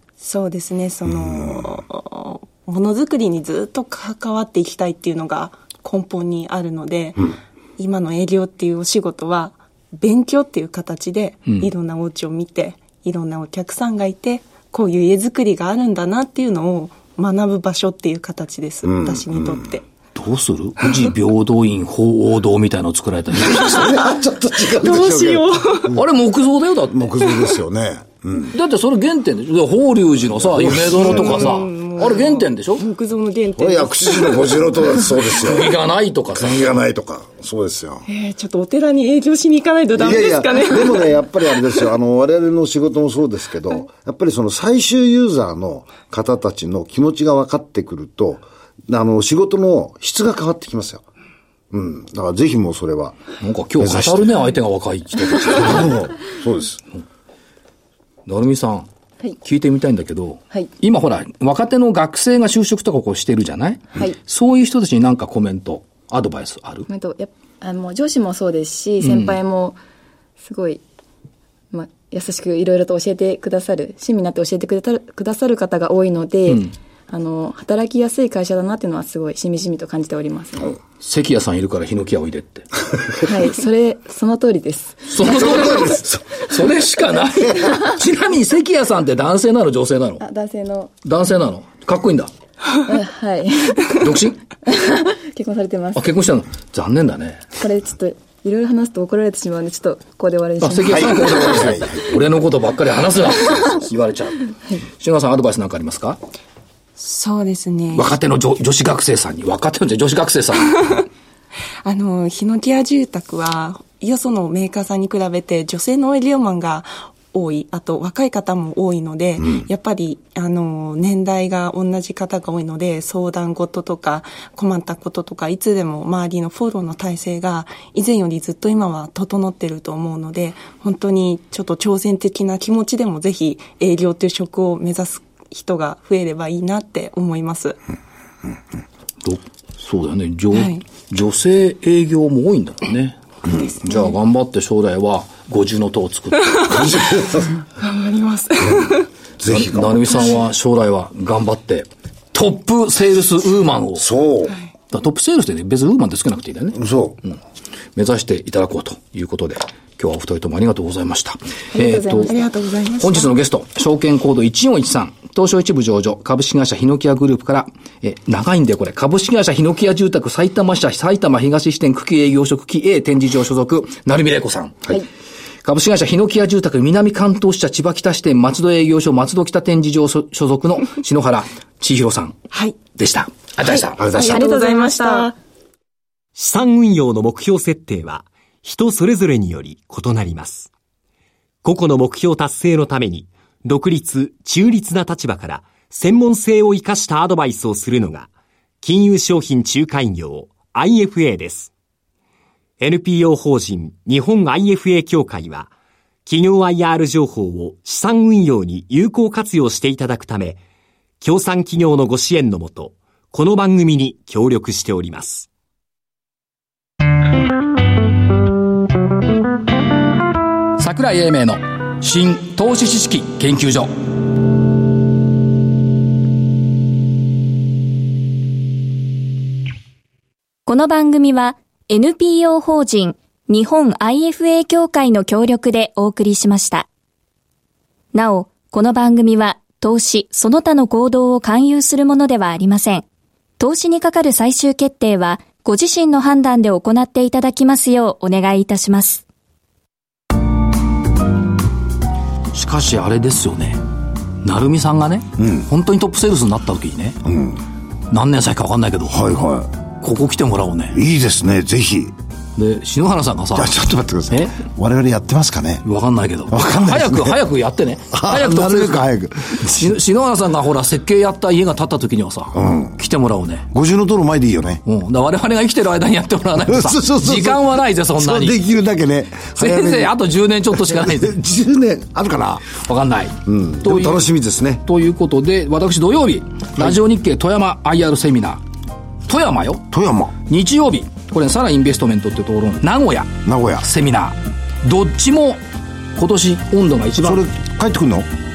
そうですね、その、ものづくりにずっと関わっていきたいっていうのが根本にあるので、今の営業っていうお仕事は、勉強っていう形で、いろんなお家を見て、いろんなお客さんがいて、こういう家づくりがあるんだなっていうのを学ぶ場所っていう形です、私にとって。どうする富士平等院鳳凰堂みたいのを作られ たり。それはちょっと違うでしょどうしよう。あれ木造だよ、だって。木造ですよ ね。うん。だってそれ原点でしょ法隆寺のさ、夢殿とかさ、あれ原点でしょ木造の原こ点れで薬す。師寺の五重塔だってそうですよ。 意がないとかさ。国がないとか、そうですよ。えーちょっとお寺に営業しに行かないとダメですかね。 でもね、やっぱりあれですよ、あの、我々の仕事もそうですけど、やっぱりその最終ユーザーの方たちの気持ちが分かってくると、あの、仕事の質が変わってきますよ。うん。だからぜひもうそれは。なんか今日語るね、相手が若い人たち。そうです。なるみさん、はい聞いてみたいんだけど、はい今ほら、若手の学生が就職とかこうしてるじゃない、はいそういう人たちになんかコメント、アドバイスあるまあとやっぱあの上司もそうですし先輩もすごい、まあ、優しくいろいろと教えてくださる親身になって教えてくれたるくださる方が多いので、あの働きやすい会社だなっていうのはすごいしみじみと感じております、関谷さんいるからヒノキ屋おいで って。はいそれその通りですその通りです。それしかない。 ちなみに関谷さんって男性なの女性なのあ男性の、男性なのかっこいいんだ。うんはい 独身結婚されてますあ、結婚したの残念だね。これちょっといろいろ話すと怒られてしまうんでちょっとここで終わりにしあ、ます関谷さん、はい俺のことばっかり話すな。言われちゃう。篠川さん、アドバイスなんかありますかそうですね。若手の女女子学生さんに。若手の女子学生さんに。あの、ヒノキ屋住宅は、よそのメーカーさんに比べて女性の営業マンが多い、あと若い方も多いので、やっぱり、あの、年代が同じ方が多いので、相談事とか困ったこととか、いつでも周りのフォローの体制が以前よりずっと今は整ってると思うので、本当にちょっと挑戦的な気持ちでもぜひ営業という職を目指す人が増えればいいなって思います。どそうだよね女、はい女性営業も多いんだろうね。じゃあ頑張って将来は五重の塔を作って。頑張ります。 ぜひ。なるみさんは将来は頑張って、トップセールスウーマンを。 そだトップセールスってね、別にウーマンってつけなくていいんだよね。う。そう。目指していただこうということで、今日はお二人ともありがとうございました。りがとうございました ありがとうございました本日のゲスト、証券コード1413、東証一部上場、株式会社日野木屋グループから、え、長いんだよこれ、株式会社日野木屋住宅埼玉社埼玉東支店区域営業職期 A 展示場所属、成美玲子さん。はい株式会社日野木屋住宅南関東支社千葉北支店松戸営業所松戸北展示場所所属の篠原千尋さんはい。でした。ありがとうございました。ありがとうございましたありがとうございました。資産運用の目標設定は人それぞれにより異なります。個々の目標達成のために独立、中立な立場から専門性を生かしたアドバイスをするのが金融商品仲介業 IFA です。NPO 法人日本 IFA 協会は企業 IR 情報を資産運用に有効活用していただくため、協賛企業のご支援のもと、この番組に協力しております。桜井英明の新投資知識研究所この番組は NPO 法人日本 IFA 協会の協力でお送りしました。なお、この番組は投資その他の行動を勧誘するものではありません。投資にかかる最終決定はご自身の判断で行っていただきますようお願いいたします。しかしあれですよね成美さんがね、本当にトップセールスになった時にね、何年歳か分かんないけど、はいはここ来てもらおうねい。いいですね。ぜひ。で篠原さんがさじゃあちょっと待ってくださえい。我々やってますかね分かんないけどわかんないですね早く早くや ってね早くトッなプセールるべスく早く。し篠原さんがほら設計やった家が建った時にはさ、来てもらおうね50の通る前でいいよね。うん、だから我々が生きてる間にやってもらわないと さ時間はないぜそんなにそうできるだけね。先生あと。と10年ちょっとしか ないぜ10年あるかな分かんない、うん。でも楽しみですね。ということで私土曜日ラジオ日経富山 IR セミナー富山よ富山、日曜日これサラインベストメントってところの名古屋名古屋。セミナーどっちも今年温度が一それ番、帰ってくんの